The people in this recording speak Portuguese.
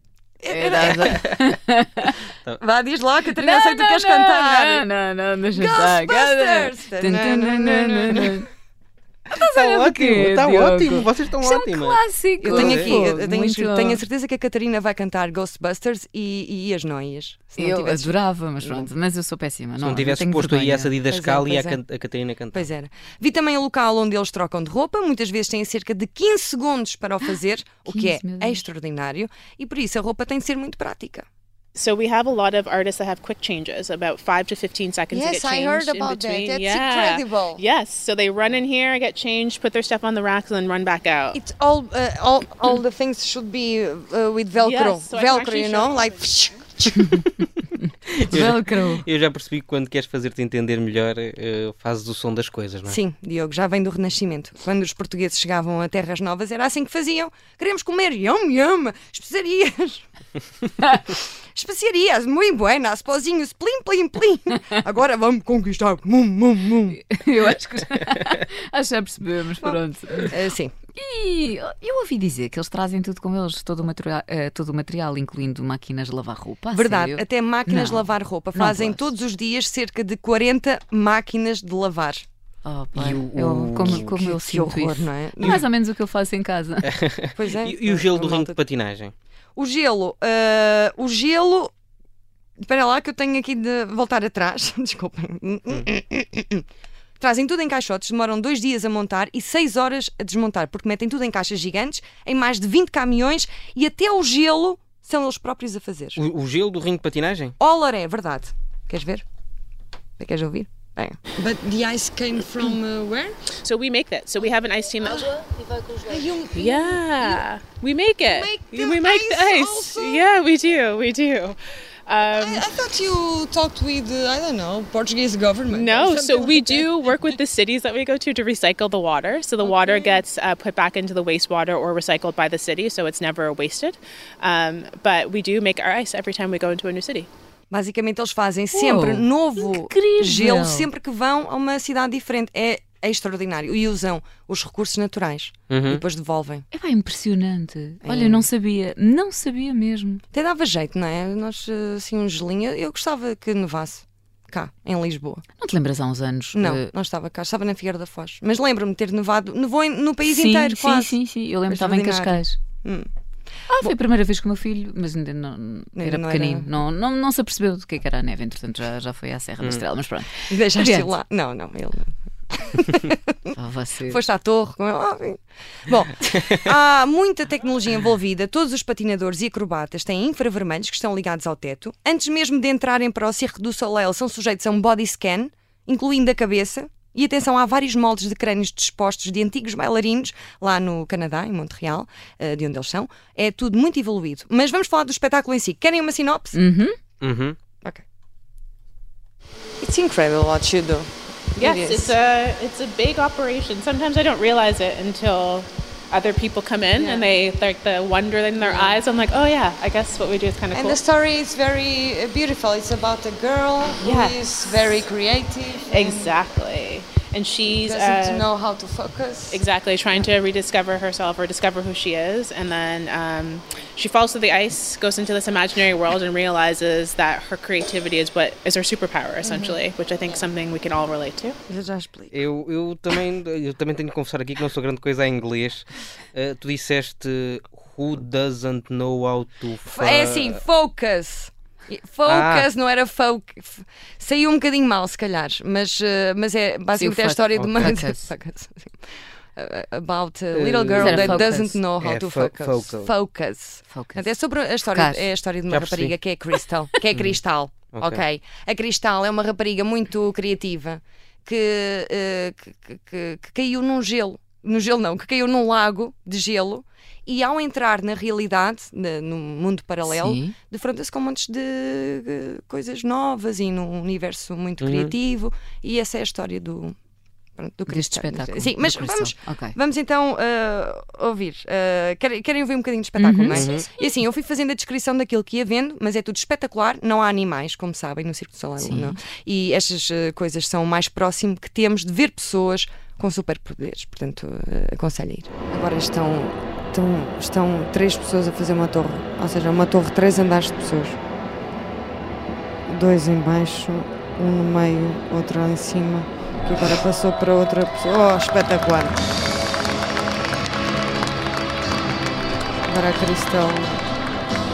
É, Alright. Vá, diz lá, Catarina, sei que tu queres cantar. Não, não, não, deixa estar. Ghostbusters! Tá Estás a olhar para quê, tá Diogo? vocês estão Isto é um clássico. Eu tenho aqui, eu Fogo, tenho, muito tenho bom. a certeza que a Catarina vai cantar Ghostbusters e, e as noias. Se não Eu tivesses- adorava, mas pronto, mas eu sou péssima. Se não tivesse tenho posto aí vergonha. essa didascal Pois é, e a, pois é. Can- a Catarina cantar. Pois era. Vi também o local onde eles trocam de roupa, muitas vezes têm cerca de 15 segundos para o fazer, o que 15, Ah, meu é Deus. extraordinário, e por isso a roupa tem de ser muito prática. So we have a lot of artists that have quick changes, about five to fifteen seconds. to Yes, I get changed heard in about that. between. That's yeah. incredible. Yes, so they run in here, get changed, put their stuff on the racks, and then run back out. It's all, uh, all, all the things should be uh, with Velcro. Yes, so I can Velcro, actually you show know? you Like, Velcro. Eu já percebi que quando queres fazer-te entender melhor, eh, fazes o som das coisas, não é? Sim, Diogo, já vem do Renascimento. Quando os portugueses chegavam a terras novas, era assim que faziam. Queremos comer yum yum, especiarias. especiarias, muito buenas, pozinhos, plim plim plim. Agora vamos conquistar. Mum, mum, mum. Eu acho que acho que já percebemos, pronto. Ah, sim. E eu ouvi dizer que eles trazem tudo com eles, todo o material, eh, todo o material incluindo máquinas de lavar roupa. a Verdade, sério? até máquinas de Não. lavar roupa. Não Fazem posso. todos os dias cerca de 40 máquinas de lavar. Oh, pá, E o- eu, como, que- como eu que sinto horror, isso. não é? É mais ou menos o que eu faço em casa. Pois é. E, e o gelo do Malta- ringue de patinagem? O gelo, ah, o gelo. Espera lá que eu tenho aqui de voltar atrás. Hum, Desculpem. hum, Trazem tudo em caixotes, demoram dois dias a montar e seis horas a desmontar, porque metem tudo em caixas gigantes, em mais de 20 caminhões e até o gelo são eles próprios a fazer. O, o gelo do ringue de patinagem? Olaré, verdade. Queres ver? Queres ouvir? But the ice came from eh, where? So we make that. So we have an ice team. That, yeah, we make it. make the we make the ice ice. also? Yeah, we do. We do. Um, thought you talked with, I don't know, Portuguese government. No, so we do work with the cities that we go to to recycle the water. So the water gets uh, put back into the wastewater or recycled by the city, so it's never wasted. Um, but we do make our ice every time we go into a new city. Basicamente, eles fazem sempre novo Oh, incrível. gelo sempre que vão a uma cidade diferente. É, é extraordinário. E usam os recursos naturais e depois devolvem. É bem impressionante. É. Olha, eu não sabia, não sabia mesmo. Até dava jeito, não é? Nós, eh, assim, um gelinho. Eu gostava que nevasse cá, em Lisboa. Não te lembras há uns anos? Não, eh, não estava cá, estava na Figueira da Foz. Mas lembro-me de ter nevado, nevou em- no país sim, inteiro, sim, quase. Hum. Sim, sim, eu lembro que estava em Extraordinário. Cascais. Ah, foi a primeira vez com o meu filho, mas ainda não, era não pequenino. era- Não, não, não se apercebeu do que é que era a neve, entretanto já, já foi à Hum. Serra da Estrela, mas pronto. Deixaste Adiante. lá. Não, não, ele não. Ah, você. Hum. Foste à torre com ele. Ah, sim. Bom, há muita tecnologia envolvida. Todos os patinadores e acrobatas têm infravermelhos que estão ligados ao teto. Antes mesmo de entrarem para o Cirque do Soleil, são sujeitos a um body scan, incluindo a cabeça. E atenção, há vários moldes de crânios dispostos de antigos bailarinos lá no Canadá, em Montreal, eh, de onde eles são. É tudo muito evoluído. Mas vamos falar do espetáculo em si. Querem uma sinopse? Uhum. Okay. It's incredible what you do. Yes, It is. it's a it's a big operation. Sometimes I don't realize it until other people come in and they like the wonder in their eyes. I'm like, oh yeah, I guess what we do is kind of And cool. the story is very uh, beautiful. It's about a girl Yes. who is very creative, exactly, and she's doesn't uh, know how to focus. exactly trying to rediscover herself or discover who she is, and then um, she falls through the ice, goes into this imaginary world, and realizes that her creativity is what is her superpower essentially, which I think is something we can all relate to. Eu já explico. Eu, eu, também, eu também tenho de confessar aqui que não sou grande coisa em inglês. Eh, tu disseste Who doesn't know how to fuck? É assim, focus. Ah. Focus, não era folk. f- Saiu um bocadinho mal, se calhar, mas, uh, mas é basicamente Sim, é a fuck- história de uma. focus. Eh, Focus. Uh, About a little girl Mas era that focus. doesn't know how É, to fo- focus. focal. Focus. Focus. Portanto, É sobre a história, Focar. é a história de uma Já percebi. rapariga que é Crystal. Que é Cristal, ok? A Cristal é uma rapariga muito criativa que, eh, que- que- que- que caiu num gelo. No gelo não, que caiu num lago de gelo e ao entrar na realidade, na- num mundo paralelo, Sim. defronta-se com montes de eh, coisas novas e num universo muito criativo e essa é a história do... pronto, do Deste Cristal. espetáculo, Sim, do mas Cristal. vamos, Ok. Vamos então ah, ouvir. Ah, querem, querem ouvir um bocadinho de espetáculo, não é? E assim, eu fui fazendo a descrição daquilo que ia vendo, mas é tudo espetacular. Não há animais, como sabem, no Circo do Soleil. não? é? E estas ah, coisas são o mais próximo que temos de ver pessoas com superpoderes. Portanto, ah, aconselho a ir. Agora estão, estão, estão três pessoas a fazer uma torre. Ou seja, uma torre, três andares de pessoas. Dois em baixo, um no meio, outro lá em cima. Que agora passou para outra pessoa. Oh, espetacular! Agora a Cristal